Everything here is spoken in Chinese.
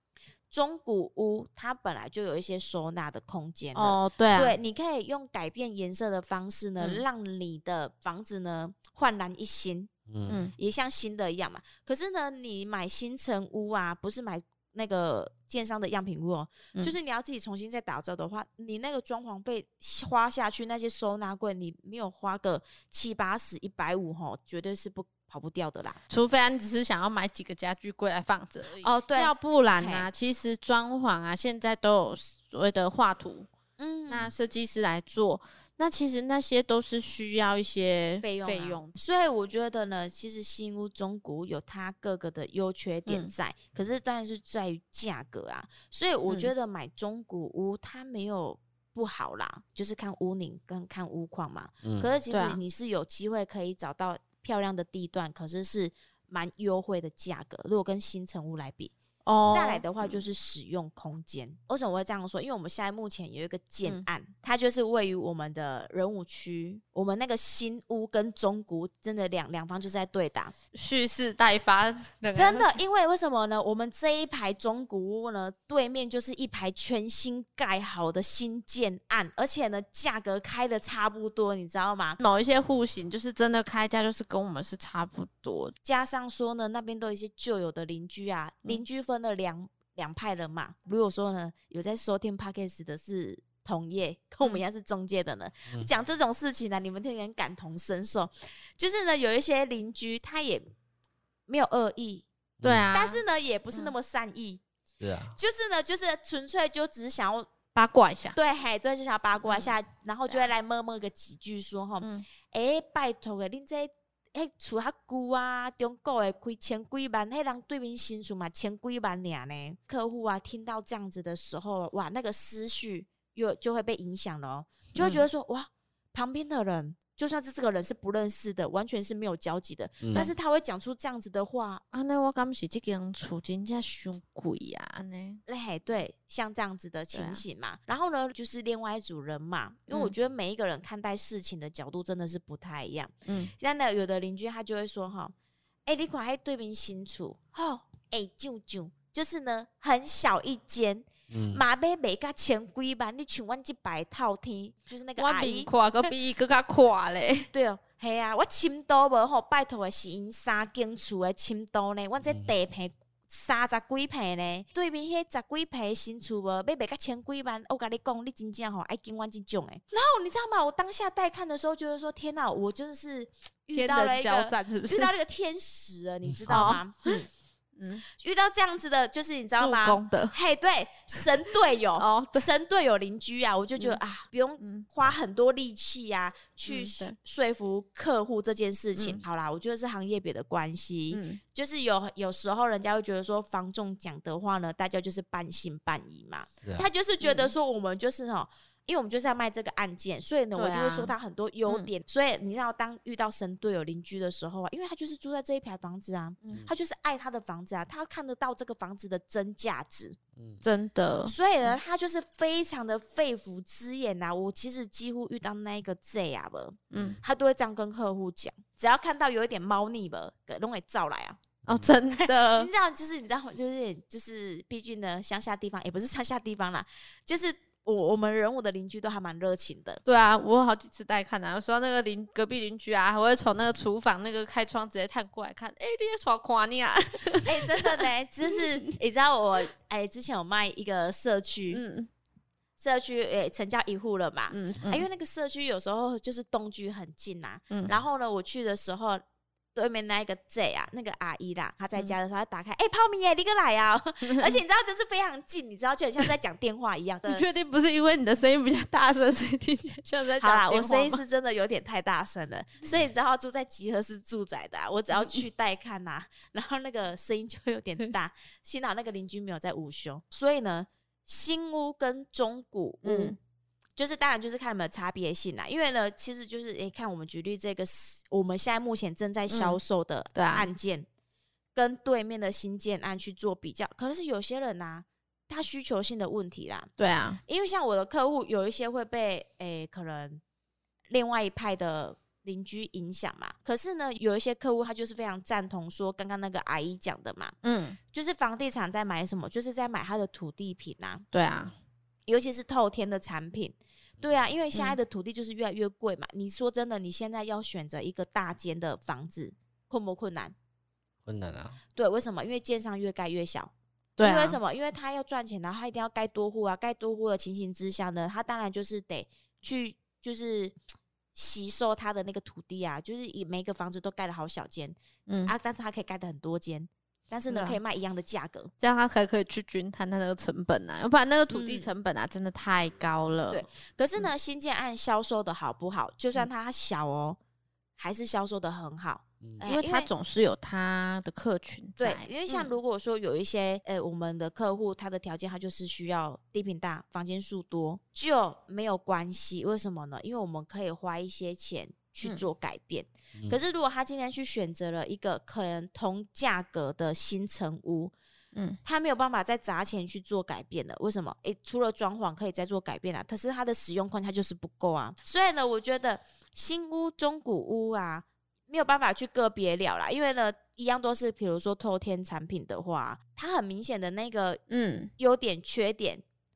中古屋它本来就有一些收纳的空间了哦，对啊，对，你可以用改变颜色的方式呢，嗯让你的房子呢焕然一新，嗯，嗯，也像新的一样嘛。可是呢，你买新城屋啊，不是买那个建商的样品屋哦，嗯就是你要自己重新再打造的话，你那个装潢费花下去，那些收纳柜你没有花个七八十、一百五吼，绝对是不跑不掉的啦。除非啊，你只是想要买几个家具柜来放着而已。哦，对要不然呢、嘿其实装潢啊，现在都有所谓的画图，嗯，那设计师来做，那其实那些都是需要一些费用、啊、费用。所以我觉得呢，其实新屋、中古屋有它各个的优缺点嗯在，可是当然是在于价格啊。所以我嗯觉得买中古屋它没有不好啦，就是看屋龄跟看屋况嘛。嗯可是其对啊实你是有机会可以找到漂亮的地段，可是是蛮优惠的价格，如果跟新城屋来比。哦再来的话就是使用空间。嗯为什么我会这样说？因为我们现在目前有一个建嗯案，它就是位于我们的仁武区，我们那个新屋跟中古真的两两方就是在对打，蓄势待发，真真 的。因为为什么呢？我们这一排中古屋呢，对面就是一排全新盖好的新建案，而且呢价格开的差不多，你知道吗？某一些户型就是真的开价就是跟我们是差不多的，加上说呢，那边都有一些旧有的邻居啊，嗯邻居分了两两派人嘛。如果说呢，有在收听 podcast 的是同业，跟我们一样是中介的呢，嗯讲这种事情呢、你们天天感同身受。就是呢，有一些邻居他也没有恶意，对啊，但是呢，也不是那么善意，是啊，就是呢，就是纯粹就只是想要八卦一下，对，嘿，对，就想要八卦一下，然后就对啊会来摸摸个几句说哈，嗯，诶、拜托诶，恁这迄厝较旧啊，中国诶开千几万，迄人对面新厝嘛千几万尔呢。客户啊，听到这样子的时候，哇，那个思绪又就会被影响了、哦，就会觉得说，嗯哇，旁边的人。就算是这个人是不认识的，完全是没有交集的，嗯但是他会讲出这样子的话，啊，那我感觉这间厝真正伤贵啊，呢，哎，对，像这样子的啊情形嘛。然后呢，就是另外一组人嘛，因为我嗯觉得每一个人看待事情的角度真的是不太一样。嗯，现在呢，有的邻居他就会说哈，哎、你看还对面新厝，吼、哎舅舅，就是呢很小一间，嗯，马尾卖甲千几万，你像阮即摆套厅，就是那个我阿面姨，跨个比伊更加跨嘞，对哦，系啊，我深度无吼，拜托的是因三间厝的深度呢，阮这嗯地皮。三十几平呢，对面迄十几平的新厝无，要卖甲千几万，我甲你讲，你真正吼爱跟阮即种诶。然后你知道吗？我当下带看的时候，觉得说天哪、我真的是 遇天到了人一交个战是不遇是到？了一个天使了，你知道吗？嗯嗯， 遇到这样子的，就是你知道助吗？攻的嘿，对，神队友， 哦，对，神队友邻居啊，我就觉得、嗯啊，不用嗯，花很多力气呀、去嗯说、对说服客户这件事情。嗯好啦，我觉得是行业别的关系，嗯，就是有有时候人家会觉得说房仲讲的话呢，大家就是半信半疑嘛。是啊他就是觉得嗯说我们就是哦。因为我们就是要卖这个案件，所以呢，我对就会啊说他很多优点。所以你知道，当遇到神队友邻居的时候啊，因为他就是住在这一排房子啊，嗯他就是爱他的房子啊，他看得到这个房子的真价值。嗯，真的，所以呢，他就是非常的肺腑之言呐、我其实几乎遇到那一个 Z 啊吧，嗯，他都会这样跟客户讲，只要看到有一点猫腻吧，给弄给照来啊。哦，真的你，知道，就是你知道，就是就是，毕竟呢，乡下地方也不是乡下地方啦，就是我我们人物的邻居都还蛮热情的。 对啊，我有好几次带看啊，有时候那个邻隔壁邻居啊，还会从那个厨房那个开窗直接探过来看，哎、你在床看你啊， 哎、真的呢， 就是你知道我哎、之前有卖一个社区，嗯社区哎、成交一户了嘛，嗯，啊嗯因为那个社区有时候就是东居很近啊，嗯然后呢，我去的时候，对面那一个 Z 啊，那个阿姨啦，她在家的时候，她打开，哎、泡米耶，你个来啊！ 而且你知道，这是非常近，你知道，就很像在讲电话一 样你的。确定不是因为你的声音比较大声，所以听起来像在好讲啦，我电话声音吗是真的有点太大声了，所以你知道住在集合式住宅的啊、我只要去带看呐、 然后那个声音就有点大。幸好那个邻居没有在午休，所以呢，新屋跟中古屋、嗯就是当然就是看有没有差别性啦，因为呢，其实就是诶、看我们举例这个是我们现在目前正在销售的嗯对啊案件，跟对面的新建案去做比较，可能是有些人呐、他需求性的问题啦，对啊，因为像我的客户有一些会被诶、可能另外一派的邻居影响嘛，可是呢，有一些客户他就是非常赞同说刚刚那个阿姨讲的嘛，嗯，就是房地产在买什么，就是在买他的土地品啊，对啊，尤其是透天的产品。对啊，因为现在的土地就是越来越贵嘛。你说真的，你现在要选择一个大间的房子，困不困难？困难啊，对，为什么？因为建商越盖越小。对因啊，为什么？因为他要赚钱，然后他一定要盖多户啊。盖多户的情形之下呢，他当然就是得去就是吸收他的那个土地啊，就是以每个房子都盖的好小间嗯，啊，但是他可以盖的很多间，但是对呢啊可以卖一样的价格。这样他才可以去均摊他那个成本啊，要不然那个土地嗯成本啊，真的太高了。对可是呢，新建案销售的好不好，就算嗯它小哦，还是销售的很好。嗯，哎因为因他为总是有他的客群对在，，因为像嗯如果说有一些呃，我们的客户他的条件他就是需要低频大、房间数多，就没有关系。为什么呢？因为我们可以花一些钱去嗯做改变。嗯可是如果他今天去选择了一个可能同价格的新城屋，嗯他没有办法再砸钱去做改变了。为什么？诶，除了装潢可以再做改变啊，可是它的使用空间它就是不够啊。所以呢，我觉得新屋、中古屋啊，没有办法去个别了啦，因为呢，一样都是比如说透天产品的话，它很明显的那个嗯优点、缺点